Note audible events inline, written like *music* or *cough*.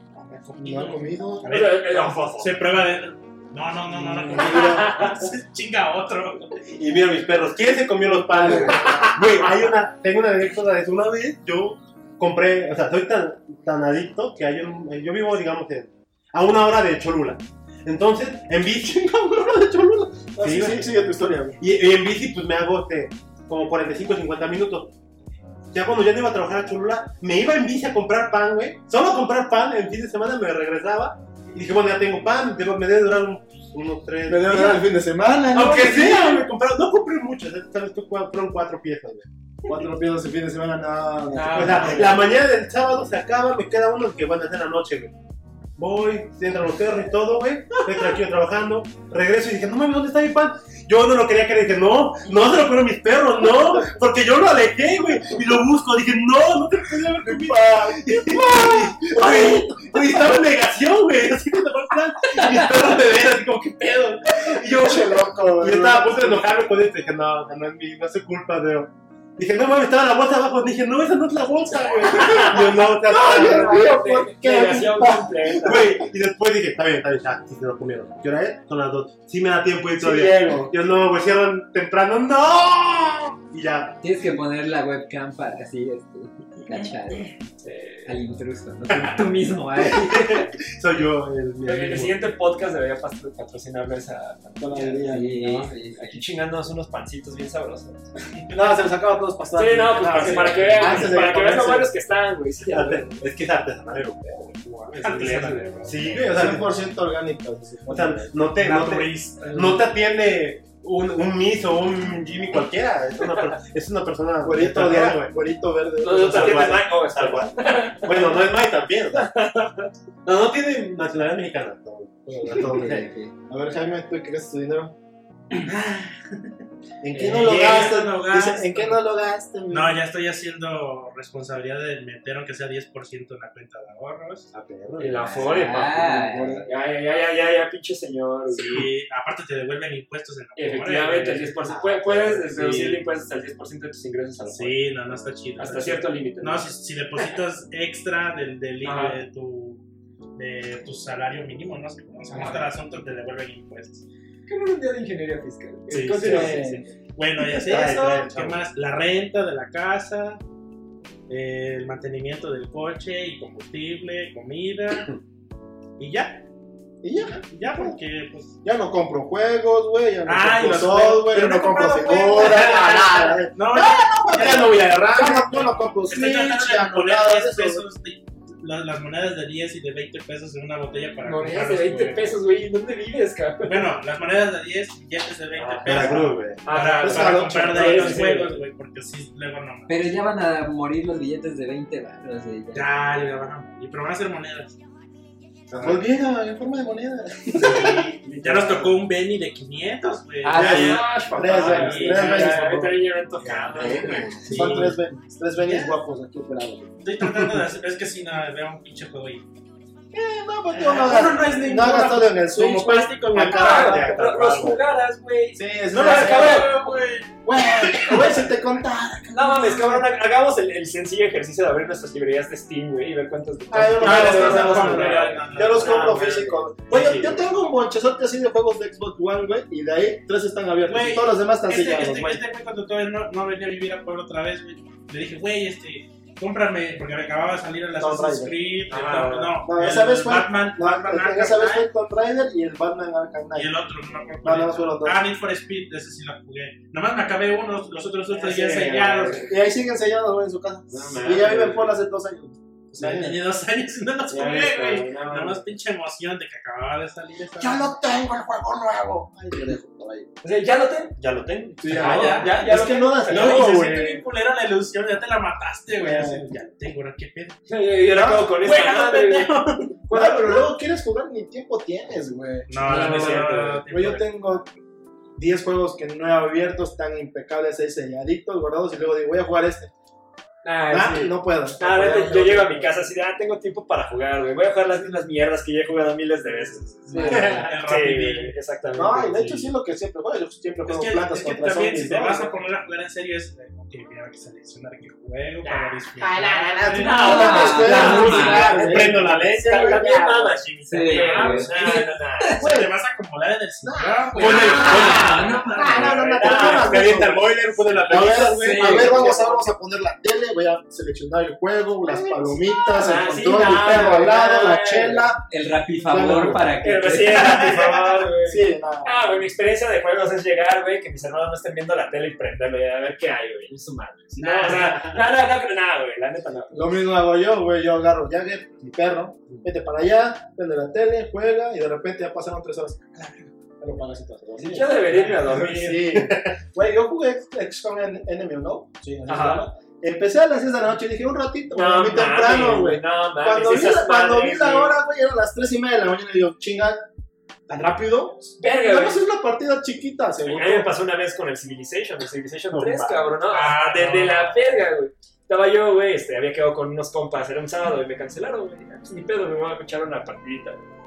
No. No han comido. A ver, Eh, eh, se prueba de. No, no, no, no, no, *laughs* chinga otro. Y mira mis perros, ¿quién se comió los panes? *laughs* Güey, hay una, tengo una anécdota de. Una vez yo compré, o sea, soy tan, tan adicto que hay un, yo vivo, digamos, en- a una hora de Cholula. Entonces, en bici, *laughs* a una hora de Cholula. Ah, sí, Sí, sigue tu historia. Y, y en bici, pues me hago este, como 45, 50 minutos. Ya cuando ya no iba a trabajar a Cholula, me iba en bici a comprar pan, güey. Solo a comprar pan, el fin de semana me regresaba. Y dije, bueno, ya tengo pan, debo- me debe durar un- unos tres Me debe dar el fin de semana. ¿no? Aunque sea, me compraron, no compré mucho, ¿sabes qué? Fueron cuatro piezas, güey. Cuatro piezas el fin de semana, no. no. Ah, O sea, la mañana del sábado se acaba, me queda uno que van a hacer la noche, güey. Voy, entran los perros y todo, güey. Estoy tranquilo trabajando. Regreso y dije, no mames, ¿dónde está mi pan? Yo no lo quería creer. Dije, no, no se lo fueron mis perros, no. Porque yo lo alejé, güey. Y lo busco. Dije, no, no te puede haber comido. Güey, *laughs* güey, estaba en negación, güey. Así que mejor plan. Y mis perros me ven así como, ¿qué pedo? Y yo, loco, yo estaba a punto de enojarme con esto. Dije, no, no es mi, no es culpa, pero. Dije, no mames, estaba la bolsa abajo. Dije, no, esa no es la bolsa, güey. Y *laughs* yo, no, te. Güey, y después dije, está bien, está bien, ya, sí se lo comieron. ¿Qué hora es? Son las dos. Sí me da tiempo y Sí todavía. llego. Yo no, güey, cierran temprano, ¡no! Y ya. Tienes que poner la webcam para así, este, cachar al intruso, ¿no? Tú, tú mismo, ¿eh? *laughs* Soy yo el mi El, el amigo. siguiente podcast debería pat- patrocinarlo esa Panadería. Sí, sí, sí. Aquí chingándonos unos pancitos bien sabrosos. No, se los acaba todos Sí, pasando. no, pues para, que- para que vean, Antes de para que vean lo buenos que están, güey. Sí, Es que es artesanal europeo. Artesanal. Sí, güey, o sea, 100% orgánico. sí. o sea no, te, no, te, no te atiende un, un Miss o un Jimmy cualquiera. Es una, es una persona Güerito, verde. No, no. Oh, Tal cual. Bueno, no es Mike también. No, no tiene nacionalidad mexicana. *laughs* a ver, Jaime, ¿tú gastas tu dinero? *laughs* ¿En qué Eh, no lo gastas? no gasto. ¿En qué no lo gastas? No, ya estoy haciendo responsabilidad de meter aunque sea 10% en la cuenta de ahorros. Ah, perro. El Afore, Ah, papi. Ya, ya, ya, ya, ya, pinche señor. Sí, aparte te devuelven impuestos en la Efectivamente, el 10%. Puedes, puedes Sí. deducir impuestos al 10% de tus ingresos a la Sí, no, no está chido. Hasta cierto límite. No, si, si depositas *laughs* extra del, del de tu de tu salario mínimo, no sé cómo se el asunto, te devuelven impuestos. ¿Qué no un día de ingeniería fiscal? Sí, sí, sí, Bueno, y así Trae, eso, trae, ¿qué más? La renta de la casa, el mantenimiento del coche y combustible, comida, *coughs* y ya, Y ya, y ya porque pues ya no compro juegos, güey. Ya no Ay, compro software, ya no compro no figuras, juegos. nada, nada. *laughs* no, ya, Ya no voy a agarrar, ya no, yo no compro Switch, ya no nada de 10 eso. pesos, de- la- las monedas de 10 y de 20 pesos en una botella para Monedas comprar de los 20 juguetes. pesos, güey. ¿Dónde vives, cabrón? Bueno, las monedas de 10 y billetes de 20 Ah, pesos. cruz, güey. Para, pues, para comprar de sí, ahí sí, los sí. juegos, güey, porque si luego no. Pero ya van a morir los billetes de 20 baros, güey. ya. Ya, ya van a morir, pero van a ser monedas. Olvida, en forma de moneda. Ya nos tocó un Benny de 500, güey. Ah, Ya, Tres han tocado. Son tres venis, tres venis guapos aquí operados. Estoy tratando de hacer, es que si no, veo un pinche juego y. No, pues Ah, no hagas, no, no es ningún no hagas todo en el Switch pues. plástico en la cara. Los- jugaras, güey. Sí, es No, no, cabrón. güey. Güey, güey, si te contara. No mames, cabrón, hagamos el, el sencillo ejercicio de abrir nuestras librerías de Steam, güey, y ver cuántos. Ah, yo no. Yo los Ah, compro güey. físicos. Sí. yo tengo un bonchezote así de juegos de Xbox One, güey, y de ahí tres están abiertos. Güey, y todos los demás están Este, sellados, este, güey. este güey cuando todavía no, no venía a vivir a Puebla otra vez, güey, le dije, güey, este, cómprame, porque me acababa de salir el Assassin's. Creed, el Ah, no, No, el esa vez fue. Batman, No, Batman Arkham esa vez fue Tomb Raider y el Batman Arkham y Knight. el otro, no me acuerdo. No, cuál no, era. fueron dos. Ah, Need for Speed, ese sí la jugué. Nomás me acabé uno, los otros dos Ah, ya güey. Y ahí siguen sellados, güey, en su casa. No, y ya vive en mames. Puebla hace dos años. O sea, tenía dos años y no los Ya jugué, güey. Nomás no. pinche emoción de que acababa de salir esa. Yo lo tengo, el juego nuevo. Lo dejo por ahí. O sea, ya lo tengo. Ya lo tengo. Sí, Ah, ya, ya, ya, ya es lo que tengo. no das No, no, y se güey. siente bien culera la ilusión, ya te la mataste, güey. Ya. Ya tengo, ahora qué pedo. Yo la acabo con esta madre, güey. pero luego quieres jugar ni tiempo tienes, güey. No, no, no es cierto. No, yo tengo 10 juegos que no he abierto, están impecables ahí selladitos, guardados, y luego digo, voy a jugar este. Nah, ah, sí. No puedo. Nah, no, yo, yo llego a mi casa así de, ah, tengo tiempo para jugar, güey. Voy a jugar las mismas mierdas que ya he jugado miles de veces. Sí, sí exactamente. No, de hecho sí lo que siempre juego. Yo siempre juego es que, plantas es que contra también, zombies, Si te vas a poner a jugar en serio es, que mira, que seleccionar qué juego para disfrutar. Ah, no, Prendo la leche. También nada, Jimmy. Te vas a acumular en el sillón, güey. No, no, no. Calienta el boiler, pone la pelota, güey. A ver, vamos a poner la tele, voy a seleccionar el juego, las palomitas, Ah, el sí, control, no, el perro al lado, no, la no. chela. El rapifavor Claro. para que. Que recién, por favor, güey. Sí, nada. Ah, güey, mi experiencia de juegos es llegar, güey, que mis hermanos no estén viendo la tele y prenderlo y a ver qué hay, güey. Es su madre. No, no, no, no, no, güey, la neta no. Lo mismo hago yo, güey. Yo agarro Jagger, mi perro, vete para allá, prende la tele, juega y de repente ya pasaron tres horas. Dormir. Yo debería irme a dormir. Sí. Güey, yo jugué XCOM en Enemy Unknown. Sí, así se Ajá. llama. Empecé a las 10 de la noche y dije un ratito, No, dormí temprano, güey. No, mames, Cuando, vi, la- cuando vi la güey. hora, güey, eran las 3 y media de la mañana y digo, chinga, ¿tan rápido? Verga, güey. es una partida chiquita, A seguro. mí me pasó una vez con el Civilization, el Civilization No 3, mames. cabrón, ¿no? Ah, de, de no. la verga, güey. Estaba yo, güey, este, había quedado con unos compas, era un sábado y me cancelaron, güey. Ah, Pues ni pedo, me voy a echar una partidita.